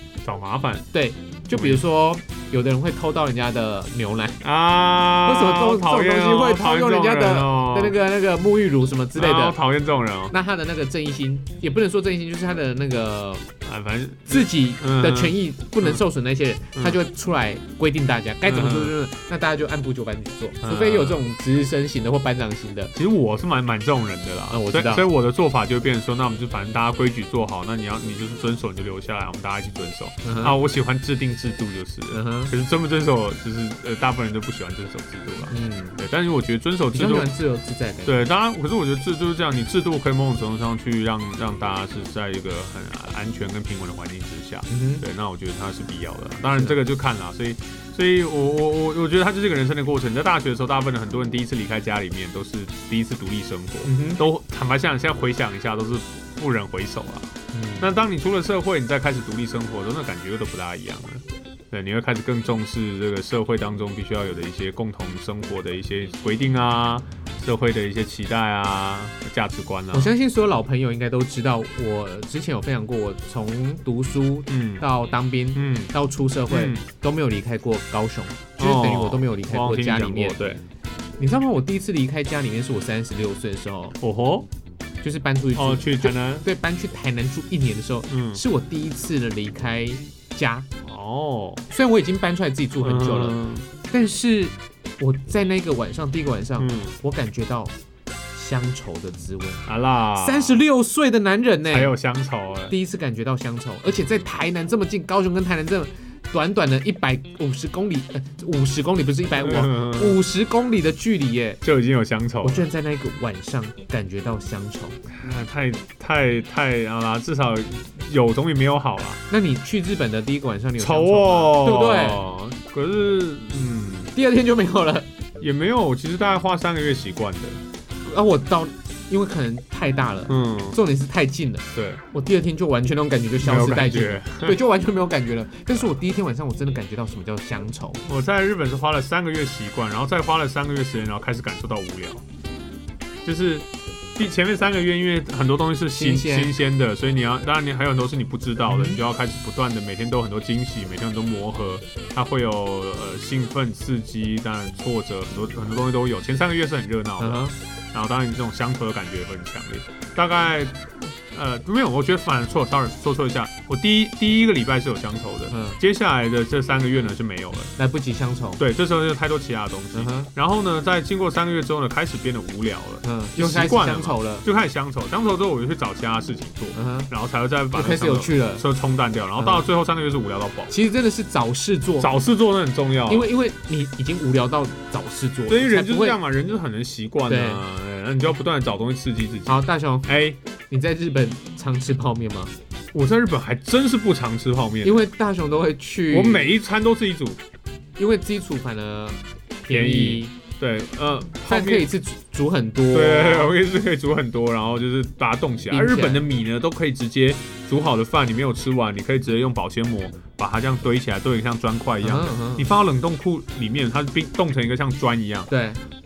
找麻烦对，就比如说有的人会偷到人家的牛奶、啊！为什么这种讨厌这种东哦西会讨厌偷用人家的这种哦那个那个沐浴乳什么之类的。啊讨厌这种人哦。那他的那个正义心也不能说正义心，就是他的那个啊，反正自己的嗯权益不能受损那些人，嗯他就会出来规定大家该怎么做，嗯就是那大家就按部就班去做，嗯除非有这种值日生型的或班长型的。其实我是蛮蛮这种人的啦，嗯我所以知道所以我的做法就变成说，那我们就反正大家规矩做好，那你要你就是遵守你就留下来，我们大家一起遵守。嗯啊，哼，我喜欢制定制度就是了，嗯哼，可是遵不遵守就是呃，大部分人都不喜欢遵守制度啦。嗯，对，但是我觉得遵守比制较喜度欢，自由自在的感觉。对，当然，可是我觉得制度是这样，你制度可以某种程度上去让让大家是在一个很安全跟平稳的环境之下。嗯哼，对，那我觉得它是必要的啦。啊当然，这个就看啦，所以，所以我我我我觉得它就是一个人生的过程。你在大学的时候，大部分的很多人第一次离开家里面，都是第一次独立生活，嗯哼，都坦白讲，现在回想一下，都是不忍回首啊。嗯那当你出了社会，你再开始独立生活的时候，那感觉又都不大一样了。对，你会开始更重视这个社会当中必须要有的一些共同生活的一些规定啊，社会的一些期待啊、价值观啊我。相信所有老朋友应该都知道，我之前有分享过，我从读书嗯到当兵嗯，到出社会嗯哦都没有离开过高雄，就是等于我都没有离开我好过像听家你里讲面过，。对，你知道吗？我第一次离开家里面是我三十六岁的时候，哦吼，就是搬出去住，哦，去台南，对，搬去台南住一年的时候，嗯，是我第一次的离开家。哦，虽然我已经搬出来自己住很久了，嗯但是我在那个晚上，第一个晚上，嗯，我感觉到乡愁的滋味。啊啦，三十六岁的男人呢、欸还有乡愁哎，第一次感觉到乡愁，而且在台南这么近，高雄跟台南这么短短的一百五十公里，呃五、十公里不是一百五，嗯五十公里的距离耶、就已经有乡愁我了，居然在那个晚上感觉到乡愁。啊太太太啊啦，至少有总比没有好啦。那你去日本的第一个晚上，你有乡丑吗哦，对不对？可是，嗯，第二天就没有了。也没有，其实大概花三个月习惯的，然后啊我到，因为可能太大了，嗯，重点是太近了，对，我第二天就完全那种感觉就没消有失殆感尽，觉。对，就完全没有感觉了。但是我第一天晚上我真的感觉到什么叫乡愁，我在日本是花了三个月习惯，然后再花了三个月时间，然后开始感受到无聊，就是。第前面三个月，因为很多东西是新新鲜新鲜的，所以你要，当然你还有很多是你不知道的，嗯你就要开始不断的每天都有很多惊喜，每天很多磨合，它会有呃兴奋、刺激，当然挫折，很多很多东西都有。前三个月是很热闹的，嗯哼，然后当然这种乡愁的感觉也会很强烈。大概呃没有，我觉得反而错，sorry，说错一下，我第一第一个礼拜是有乡愁的，嗯，接下来的这三个月呢是没有了。来不及乡愁，对，这时候就太多其他的东西。嗯哼，然后呢，在经过三个月之后呢，开始变得无聊了，嗯，就又开习始惯了乡愁了，就开始乡愁。乡愁之后，我就去找其他事情做，嗯哼，然后才会再把那个又开始乡有愁趣了。说冲淡掉。然后到了最后三个月是无聊到爆，其实真的是找事做，找事做那很重要，啊因为因为你已经无聊到找事做，所以人就才不是这会样。嘛，人就是很能习惯啊，哎那你就要不断的找东西刺激自己。好，大雄，哎，你在日本常吃泡面吗？我在日本还真是不常吃泡面因，为大雄都会去，我每一餐都自己煮。因为基础反而便便宜宜，对，呃，泡但可以面一。次煮哦煮很多。对， 我也是可以煮很多，然后就是把它冻起来。冰起日来本的米呢，都可以直接煮好的饭，你没有吃完，你可以直接用保鲜膜把它这样堆起来，堆得像砖块一样。嗯嗯你放到冷冻库里面，它冰冻成一个像砖一样，对，